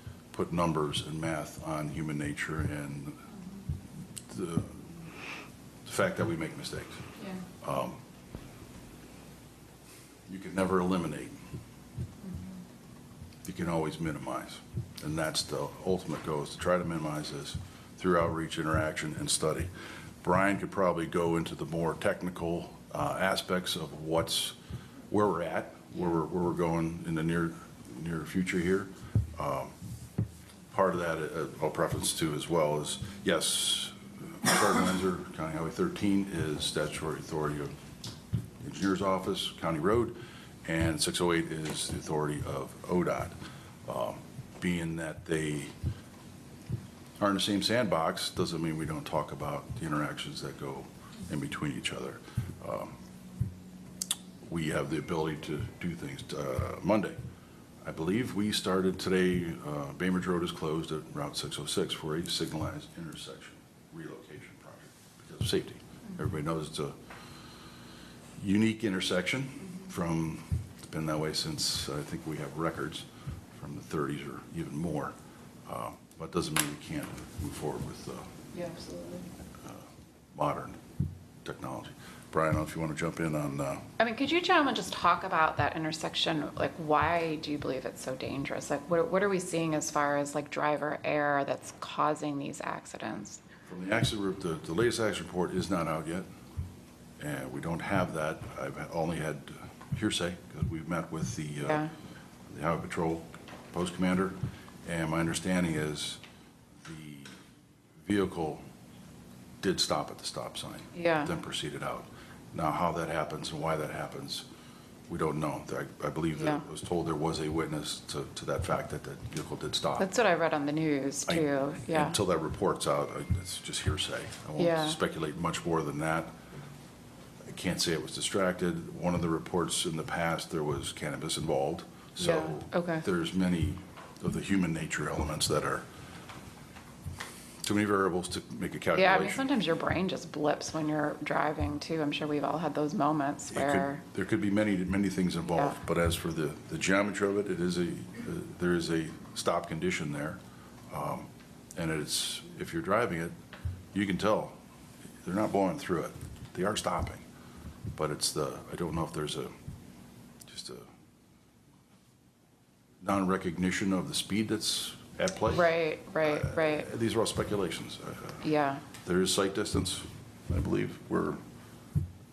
put numbers and math on human nature and the the fact that we make mistakes. Yeah. You can never eliminate. You can always minimize. And that's the ultimate goal, is to try to minimize this through outreach, interaction, and study. Brian could probably go into the more technical uh, aspects of what's, where we're at, where we're, where we're going in the near, near future here. Um, Part of that, uh, I'll preference to as well, is, yes, Fred Windsor, County Highway 13 is statutory authority of Engineers Office, County Road, and 608 is the authority of ODOT. Um, Being that they are in the same sandbox, doesn't mean we don't talk about the interactions that go in between each other. Um, We have the ability to do things. Uh, Monday, I believe we started today, uh, Bainbridge Road is closed at Route 606 for a signalized intersection relocation project because of safety. Everybody knows it's a unique intersection from, it's been that way since, I think we have records from the 30s or even more. Uh, But doesn't mean we can't move forward with uh, Yeah, absolutely. modern technology. Brian, I don't know if you want to jump in on, uh, I mean, could you gentlemen just talk about that intersection? Like, why do you believe it's so dangerous? Like, what, what are we seeing as far as like driver error that's causing these accidents? from the accident group, the, the latest action report is not out yet. And we don't have that. I've only had hearsay because we've met with the, uh, Yeah. the Highway Patrol Post Commander. And my understanding is the vehicle did stop at the stop sign. Yeah. Then proceeded out. Now, how that happens and why that happens, we don't know. I, I believe that I Yeah. was told there was a witness to, to that fact that that vehicle did stop. That's what I read on the news I- too. Yeah. Until that report's out, I- it's just hearsay. I Yeah. won't speculate much more than that. I can't say it was distracted. One of the reports in the past, there was cannabis involved. So Yeah, okay. there's many of the human nature elements that are too many variables to make a Yeah. I mean, calculation. sometimes your brain just blips when you're driving too. I'm sure we've all had those moments It could- where, There could be many, many things involved, Yeah. but as for the, the geometry of it, it is a, uh, there is a stop condition there. Um, And it's, if you're driving it, you can tell, they're not blowing through it, they are stopping. But it's the, I don't know if there's a, just a non-recognition of the speed that's at play. right, right, right. Uh, These are all speculations. Uh, uh, Yeah. there is sight distance, I believe, where,